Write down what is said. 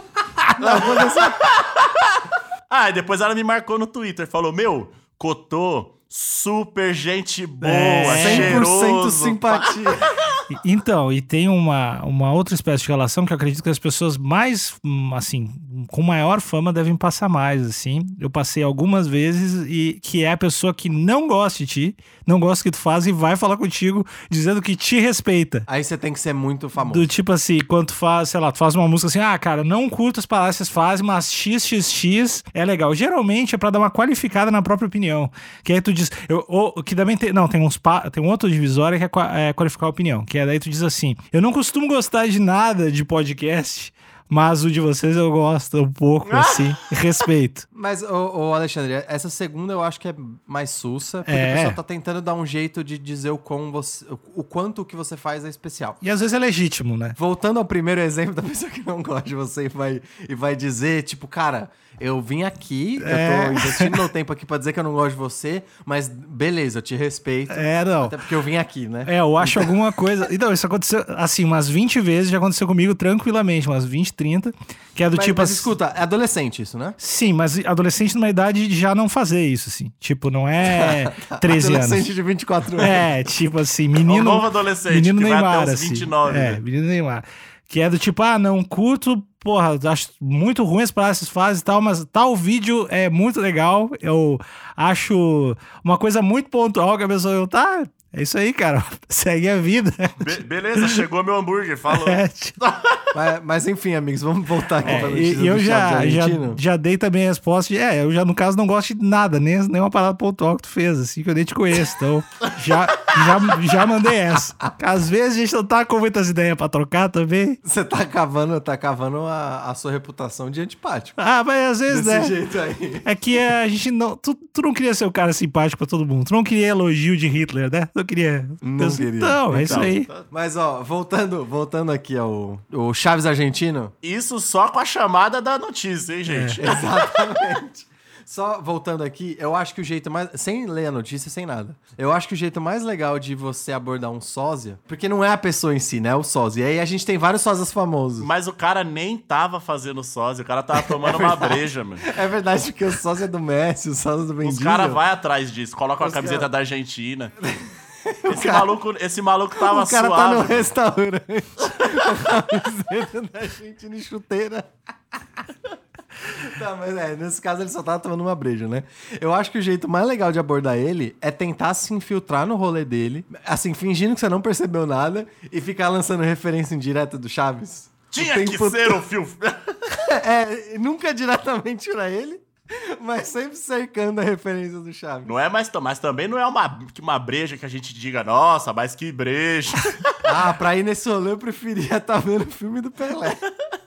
Não, aconteceu- assim, Ah, e depois ela me marcou no Twitter, falou, meu, Cotô, super gente boa, É. 100% cheiroso. simpatia. E- Então, e tem uma, uma outra espécie de relação que eu acredito que as pessoas mais, hum, assim, com maior fama devem passar mais, assim. Eu passei algumas vezes e que é a pessoa que não gosta de ti, não gosta do que tu faz e vai falar contigo dizendo que te respeita. Aí você tem que ser muito famoso. Do tipo assim, quando tu faz, sei lá, tu faz uma música assim, ah, cara, não curto as palavras que vocês fazem, mas XXX é legal. Geralmente é pra dar uma qualificada na própria opinião. Que aí tu diz, eu, ou- que também tem, não, tem uns, pa- tem um outro divisório que é, qua- é qualificar a opinião, que é daí tu diz assim, eu não costumo gostar de nada de podcast, mas o de vocês eu gosto um pouco, Ah! assim, respeito. Mas, ô, ô, Alexandre, essa segunda eu acho que é mais sussa, porque É. a pessoa tá tentando dar um jeito de dizer o, quão você, o quanto o que você faz é especial. E às vezes é legítimo, né? Voltando ao primeiro exemplo da pessoa que não gosta de você e vai, e vai dizer, tipo, cara, eu vim aqui, eu É. tô investindo meu tempo aqui pra dizer que eu não gosto de você, mas beleza, eu te respeito. É, não. Até porque eu vim aqui, né? É, eu acho alguma coisa. Então, isso aconteceu assim, umas 20 vezes, já aconteceu comigo tranquilamente, umas 20, 30. Que é do Mas, tipo. mas assim- escuta, é adolescente isso, né? Sim, mas adolescente numa idade de já não fazer isso, assim. Tipo, não é 13 adolescente anos. de 24 anos. É, tipo assim, menino. É um novo adolescente menino que vai Neymar, até os assim. 29, É, né? menino Neymar. Que é do tipo, ah, não curto, porra, acho muito ruim as palavras que vocês fazem e tal, mas tal vídeo é muito legal. Eu acho uma coisa muito pontual que a pessoa, eu, tá, é isso aí, cara, segue a vida. Be- beleza, chegou meu hambúrguer, falou. É, tipo, Mas, mas enfim, amigos, vamos voltar aqui É, pra notícia e, e eu do já, Chaves já, Argentino. já dei também a resposta de, é, eu já, no caso, não gosto de nada, nem nenhuma parada pontual que tu fez, assim, que eu nem te conheço. Então, já, já, já mandei essa. Às vezes a gente não tá com muitas ideias pra trocar também. Você tá cavando, tá cavando a, a sua reputação de antipático. Ah, mas às vezes, Desse né? jeito aí. É que é, a gente não. Tu, tu não queria ser o cara simpático pra todo mundo. Tu não queria elogio de Hitler, né? Tu não queria. Não então, queria. Então, é isso aí. Mas ó, voltando, voltando aqui ao o Chaves argentino. Isso só com a chamada da notícia, hein, gente? É. Exatamente. Só voltando aqui, eu acho que o jeito mais. Sem ler a notícia, sem nada. Eu acho que o jeito mais legal de você abordar um sósia. Porque não é a pessoa em si, né? É o sósia. E aí a gente tem vários sósias famosos. Mas o cara nem tava fazendo sósia, o cara tava tomando uma breja, mano. É verdade, porque o sósia do Messi, o sósia é do Os Bendito. caras vai atrás disso, colocam a Os camiseta cara- da Argentina. Esse cara- maluco, esse maluco tava O cara tá no suave. restaurante. com a camiseta da Argentina e chuteira. Tá, mas é, nesse caso ele só tava tomando uma breja, né? Eu acho que o jeito mais legal de abordar ele é tentar se infiltrar no rolê dele, assim, fingindo que você não percebeu nada e ficar lançando referência indireta do Chaves. O Tinha que tempo ser o fio. é, nunca diretamente pra ele, Mas sempre cercando a referência do Chaves. Não é mais, mas também não é uma, uma breja que a gente diga, nossa, mas que breja. Ah, pra ir nesse rolê eu preferia estar vendo o filme do Pelé.